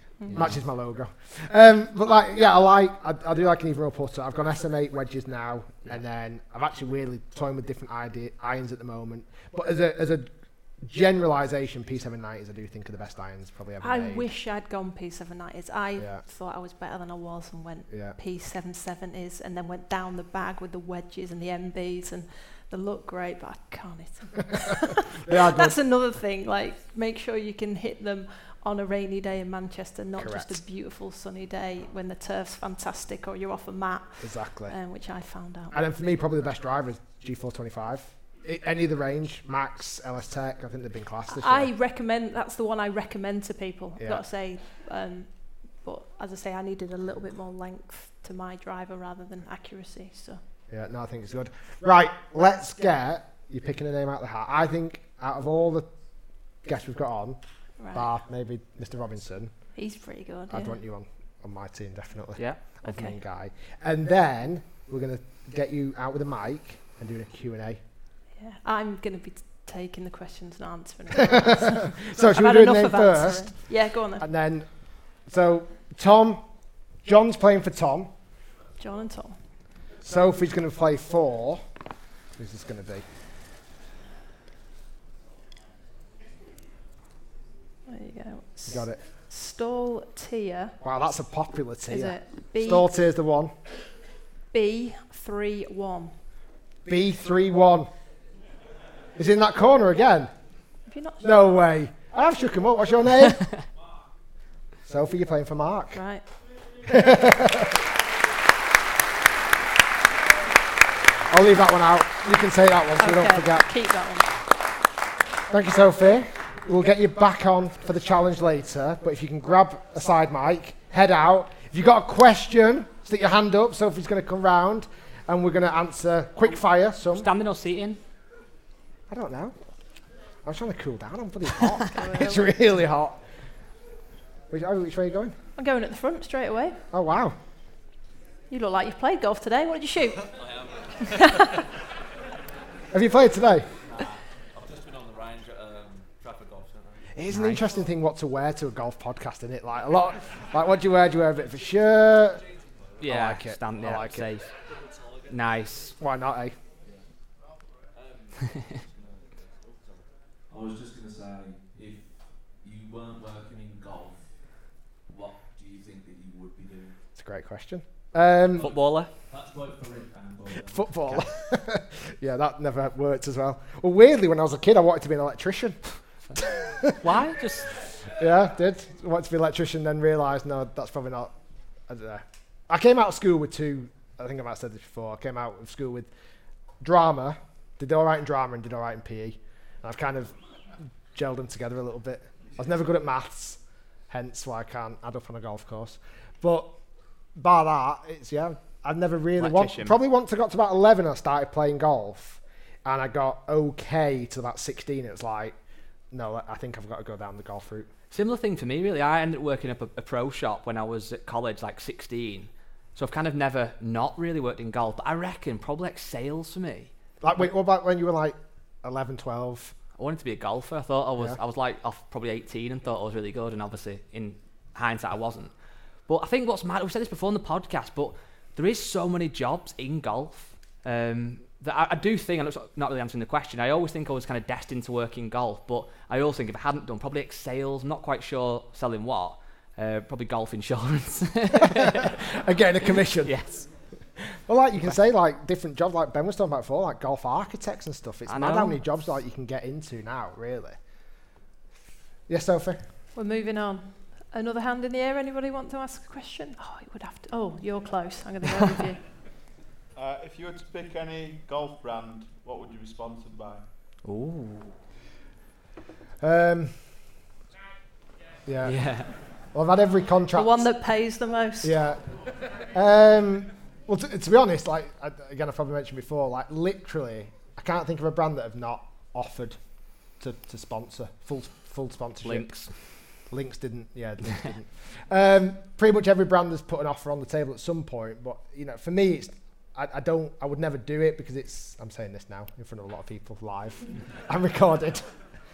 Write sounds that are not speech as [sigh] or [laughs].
Matches my logo. Um, but like, yeah, I like. I, I do like an even roll putter. I've got SM8 wedges now, and then I've actually really toying with different idea, irons at the moment. But as a as a generalisation, P790s I do think are the best irons probably ever I made. wish I'd gone P790s. I Yeah. thought I was better than I was and went Yeah. P770s and then went down the bag with the wedges and the MBs and they look great, but I can't [laughs] hit 'em. They are good. That's another thing. Like, make sure you can hit them on a rainy day in Manchester, not just Correct. a beautiful sunny day when the turf's fantastic or you're off a mat, Exactly. um, which I found out. And then for me, probably the best driver is G425. I- Any of the range, Max, LS Tech, I think they've been classed this I year. recommend that's the one I recommend to people. Yeah. I've got to say, um, but as I say, I needed a little bit more length to my driver rather than accuracy. So Yeah, no, I think it's good. Right, let's get you picking a name out of the hat. I think out of all the guests we've got on, right, bar maybe Mr. Robinson, he's pretty good. I'd yeah. want you on, on my team definitely. Yeah. Of okay. one guy, and then we're gonna get you out with a mic and doing a Q and A. Yeah. I'm going to be t- taking the questions and answering. [laughs] So should we I've do had a name enough of answering. first? Yeah, go on then. And then, so Tom, John's playing for Tom. John and Tom. Sophie's going to play four. Who's this going to be? There you go. S- You got it. Stall tier. Wow, that's a popular Is tier. it B Stall tier's the one. B three one? B31. Is in that corner again? Have you not? No way. I have shook him up. What's your [laughs] name? Sophie, you're playing for Mark. Right. [laughs] I'll leave that one out. You can say that one so we okay. don't forget. Keep that one. Thank you, Sophie. We'll get you back on for the challenge later, but if you can grab a side mic, head out. If you've got a question, stick your hand up. Sophie's going to come round and we're going to answer quick fire some. Standing or seating? I don't know. I was trying to cool down. I'm bloody hot. [laughs] it's really hot. Which, oh, which way are you going? I'm going at the front straight away. Oh, wow. You look like you've played golf today. What did you shoot? Have you played today? I've just been on the range at um, Trafford Golf Centre. It is an interesting thing what to wear to a golf podcast, isn't it? Like, a lot. Like, what do you wear? Do you wear a bit of a shirt? Yeah. like it. Stand, I yeah, like it. safe. Nice. Why not, eh? I was just going to say, if you weren't working in golf, what do you think that you would be doing? It's a great question. Um, Footballer. That's both for Rick and uh, Bob. football. [laughs] yeah, that never [laughs] worked as well. Well, weirdly, when I was a kid, I wanted to be an electrician. Why? Just yeah, did. Wanted to be an electrician, then realised, no, that's probably not. I don't know. I came out of school with two, I think I might have said this before. I came out of school with drama, did all right in drama and did all right in PE. And I've kind of gelled them together a little bit. I was never good at maths, hence why I can't add up on a golf course. But bar that, it's, yeah, I've never really want, Electrician. probably once I got to about 11, I started playing golf and I got okay to about 16. It was like, no, I think I've got to go down the golf route. Similar thing to me, really. I ended up working up a, a pro shop when I was at college, like 16. So I've kind of never not really worked in golf, but I reckon probably like sales for me. Like, wait, what about when you were like 11, 12? I wanted to be a golfer. I thought I was, Yeah. I was like off probably 18 and thought I was really good. And obviously, in hindsight, I wasn't. But I think what's mad, we said this before in the podcast, but there is so many jobs in golf um, that I, I do think, and it's not really answering the question, I always think I was kind of destined to work in golf. But I also think if I hadn't done probably like sales, I'm not quite sure selling what, uh, probably golf insurance. [laughs] Again, a [laughs] commission. yes. Well, like you can say, like different jobs, like Ben was talking about before, like golf architects and stuff. It's I mad how know. many jobs like you can get into now, really. Yes, Sophie. We're moving on. Another hand in the air. Anybody want to ask a question? Oh, it would have to. Oh, you're close. I'm going to go with you. Uh, if you were to pick any golf brand, what would you be sponsored by? Ooh. Um, yeah. Yeah. Well, I've had every contract. The one that pays the most. Yeah. Um, well, t- to be honest, like I, again, I probably mentioned before, like literally, I can't think of a brand that have not offered to, to sponsor full full sponsorship. Lynx. Links didn't. Yeah, Links didn't. Um, pretty much every brand has put an offer on the table at some point, but you know, for me, it's. I, I don't. I would never do it because it's. I'm saying this now in front of a lot of people live and recorded.